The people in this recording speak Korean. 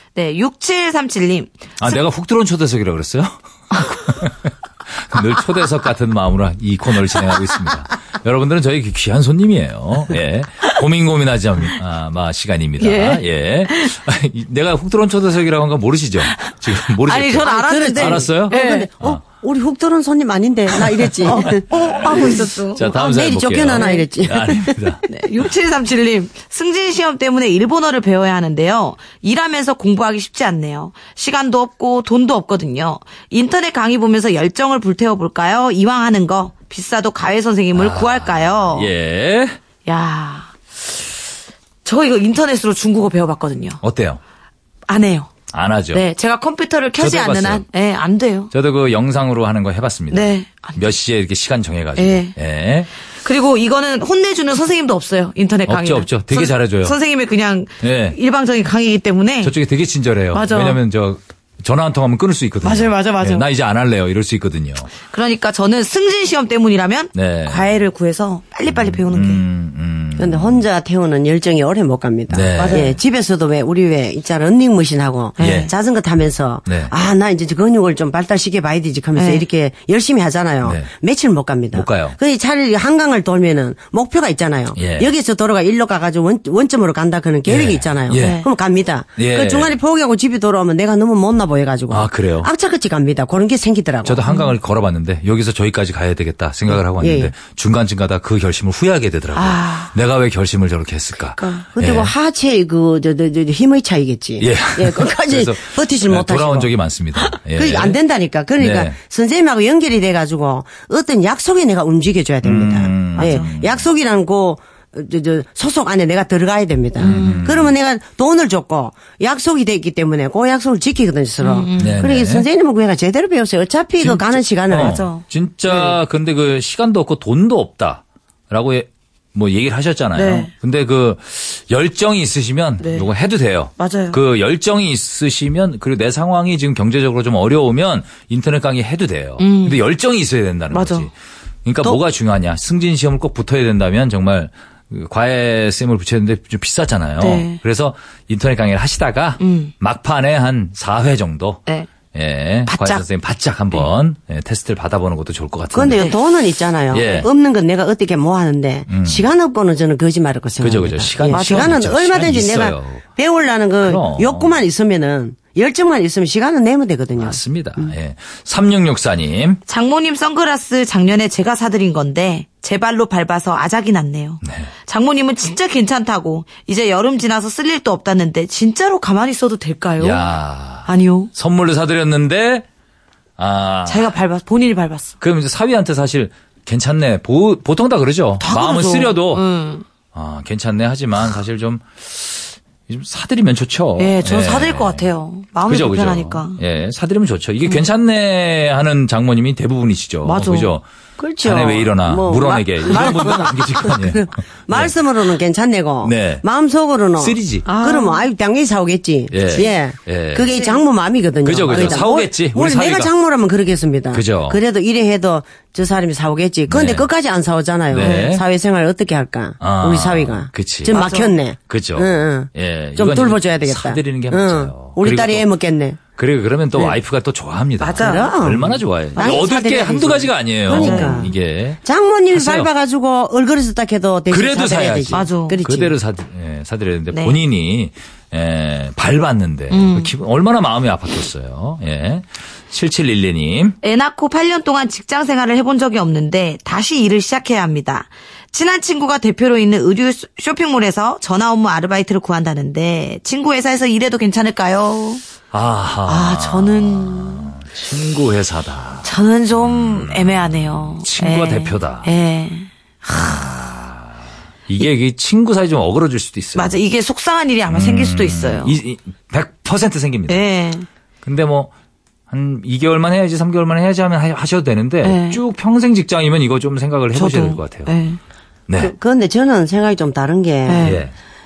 네, 6737님. 아, 내가 훅 들어온 초대석이라 그랬어요? 늘 초대석 같은 마음으로 이 코너를 진행하고 있습니다. 여러분들은 저희 귀- 귀한 손님이에요. 예. 고민 고민하지 않- 아, 마 시간입니다. 예. 예. 아니, 내가 훅 들어온 초대석이라고 한 건 모르시죠? 지금 모르시죠? 아니, 전 알았는데. 예. 알았어요? 어, 근데, 어, 우리 훅 들은 손님 아닌데. 나 이랬지. 어, 하고 있었어. 자, 다음 아, 사연 내일이 볼게요. 예, 쫓겨나나 이랬지. 아닙니다. 네, 6737님, 승진 시험 때문에 일본어를 배워야 하는데요. 일하면서 공부하기 쉽지 않네요. 시간도 없고 돈도 없거든요. 인터넷 강의 보면서 열정을 불태워볼까요? 이왕 하는 거, 비싸도 가외 선생님을 구할까요? 예. 야, 저 이거 인터넷으로 중국어 배워봤거든요. 어때요? 안 해요. 안 하죠? 네, 제가 컴퓨터를 켜지 저도 않는 한, 예, 안 돼요. 저도 그 영상으로 하는 거 해봤습니다. 네. 몇 시에 이렇게 시간 정해가지고. 예. 예. 그리고 이거는 혼내주는 선생님도 없어요. 인터넷 없죠, 강의. 없죠. 되게 잘해줘요. 선생님이 그냥 예. 일방적인 강의이기 음. 때문에 저쪽이 되게 친절해요. 맞아. 왜냐면 저 전화 한 통하면 끊을 수 있거든요. 맞아요, 맞아, 맞아. 예, 나 이제 안 할래요. 이럴 수 있거든요. 그러니까 저는 승진 시험 때문이라면 네. 음, 과외를 구해서 빨리빨리 배우는 근데 혼자 태우는 열정이 오래 못 갑니다. 네. 맞아요. 예, 집에서도 왜 우리 왜 있자 런닝머신하고 예. 자전거 타면서 네. 아 나 이제 근육을 좀 발달시켜 봐야 되지 하면서 네. 이렇게 열심히 하잖아요. 네. 며칠 못 갑니다. 못 가요. 그 차라리 한강을 돌면은 목표가 있잖아요. 예. 여기서 도로가 일로 가가지고 원, 원점으로 간다 그런 계획이 예. 있잖아요. 예. 그럼 갑니다. 예. 그 중간에 포기하고 집에 돌아오면 내가 너무 못나 보여가지고 아, 그래요? 악착같이 갑니다. 그런 게 생기더라고. 저도 한강을 걸어봤는데 여기서 저기까지 가야 되겠다 생각을 하고 왔는데 음. 예. 아. 중간쯤 가다 그 결심을 후회하게 되더라고요. 내가 왜 결심을 저렇게 했을까? 근데 예. 뭐 하체의 그, 저, 저, 저, 힘의 차이겠지. 예. 끝까지 그래서 버티질 예, 못하시고. 돌아온 적이 많습니다. 예. 그게 안 된다니까. 그러니까 네. 선생님하고 연결이 돼가지고 어떤 약속에 내가 움직여줘야 됩니다. 음, 예. 약속이란 고 저, 저, 소속 안에 내가 들어가야 됩니다. 음. 그러면 내가 돈을 줬고 약속이 됐기 때문에 그 약속을 지키거든요, 서로. 네, 그러니까 네. 선생님은 그가 제대로 배우세요. 어차피 그 가는 시간을. 어, 네. 진짜 근데 그 시간도 없고 돈도 없다라고 예- 뭐 얘기를 하셨잖아요. 네. 근데 그 열정이 있으시면 네. 요거 해도 돼요. 맞아요. 그 열정이 있으시면 그리고 내 상황이 지금 경제적으로 좀 어려우면 인터넷 강의 해도 돼요. 근데 열정이 있어야 된다는 음. 맞아. 거지. 그러니까 또- 뭐가 중요하냐? 승진 시험을 꼭 붙어야 된다면 정말 그 과외 쌤을 붙였는데 좀 비쌌잖아요. 네. 음. 그래서 인터넷 강의를 하시다가 막판에 한 4회 정도 네. 예. 바짝. 과외 선생님 바짝 한번 네. 예, 테스트를 받아보는 것도 좋을 것 같은데. 그런데 요 돈은 있잖아요. 예. 음. 없는 건 내가 어떻게 뭐 하는데 시간 없고는 저는 거짓말을 거 생각합니다. 그죠, 그죠. 시간- 예, 맞아요. 시간은 진짜 얼마든지 시간이 내가 있어요. 배우려는 그 그럼. 욕구만 있으면은 열정만 있으면 시간은 내면 네. 되거든요. 맞습니다. 예. 3664님. 장모님 선글라스 작년에 제가 사드린 건데 제 발로 밟아서 아작이 났네요. 장모님은 진짜 괜찮다고 이제 여름 지나서 쓸 일도 없다는데 진짜로 가만히 있어도 될까요? 야 아니요. 선물로 사드렸는데, 아. 자기가 밟았, 본인이 밟았어. 그럼 이제 사위한테 사실 괜찮네. 보, 보통 다 그러죠. 마음은 그러죠. 쓰려도, 음. 아, 괜찮네. 하지만 사실 좀, 좀 사드리면 좋죠. 예, 저는 사드릴 것 같아요. 마음이 어, 그죠, 그죠. 불편하니까. 음. 예, 사드리면 좋죠. 이게 괜찮네 하는 장모님이 대부분이시죠. 맞아. 그죠? 그렇죠. 자네 왜 이러나. 뭐, 물어내게. 마- 이런 분들 계실 거 그 아니에요. 말씀으로는 괜찮네고 네. 마음속으로는 쓰리지. 그러면 아유 당연히 사오겠지. 예. 예. 예. 그게 이 장모 마음이거든요. 그죠, 그죠. 거기다. 사오겠지, 우리 원래 사위가. 내가 장모라면 그러겠습니다. 그죠. 그래도 이래 해도 저 사람이 사오겠지. 그런데 네. 끝까지 안 사오잖아요. 네. 사회생활 어떻게 할까? 아, 우리 사위가. 그치. 좀 맞아. 막혔네. 그죠. 응, 응. 예, 좀 이건 돌봐줘야 이제 되겠다. 사드리는 게 응. 맞아요. 우리 그리고 딸이 또- 애 먹겠네. 그리고 그러면 또 와이프가 또 좋아합니다. 맞아. 그럼. 얼마나 좋아해. 많이 얻을 게 사드려야죠. 한두 가지가 아니에요. 음, 그러니까. 이게. 장모님 하세요. 밟아가지고 얼굴에서 딱 해도 대신 그래도 사드려야 사야지. 되지. 맞아. 그렇지. 그대로 사, 예, 사드려야 되는데 네. 본인이 예, 밟았는데 그 기분 얼마나 마음이 아팠겠어요. 예. 7712님. 애 낳고 8년 동안 직장 생활을 해본 적이 없는데 다시 일을 시작해야 합니다. 친한 친구가 대표로 있는 의류 쇼- 쇼핑몰에서 전화 업무 아르바이트를 구한다는데 친구 회사에서 일해도 괜찮을까요? 아하. 아, 저는 친구 회사다. 저는 좀 애매하네요. 친구가 예. 대표다. 예. 이게 그 친구 사이 좀 어그러질 수도 있어요. 맞아. 이게 속상한 일이 아마 생길 수도 있어요. 음. 이, 이, 100% 생깁니다. 예. 근데 뭐 한 2개월만 해야지 3개월만 해야지 하면 하- 하셔도 되는데 네. 쭉 평생 직장이면 이거 좀 생각을 해보셔야 될 저도. 것 같아요. 예. 네. 그, 런데 저는 생각이 좀 다른 게 네. 예.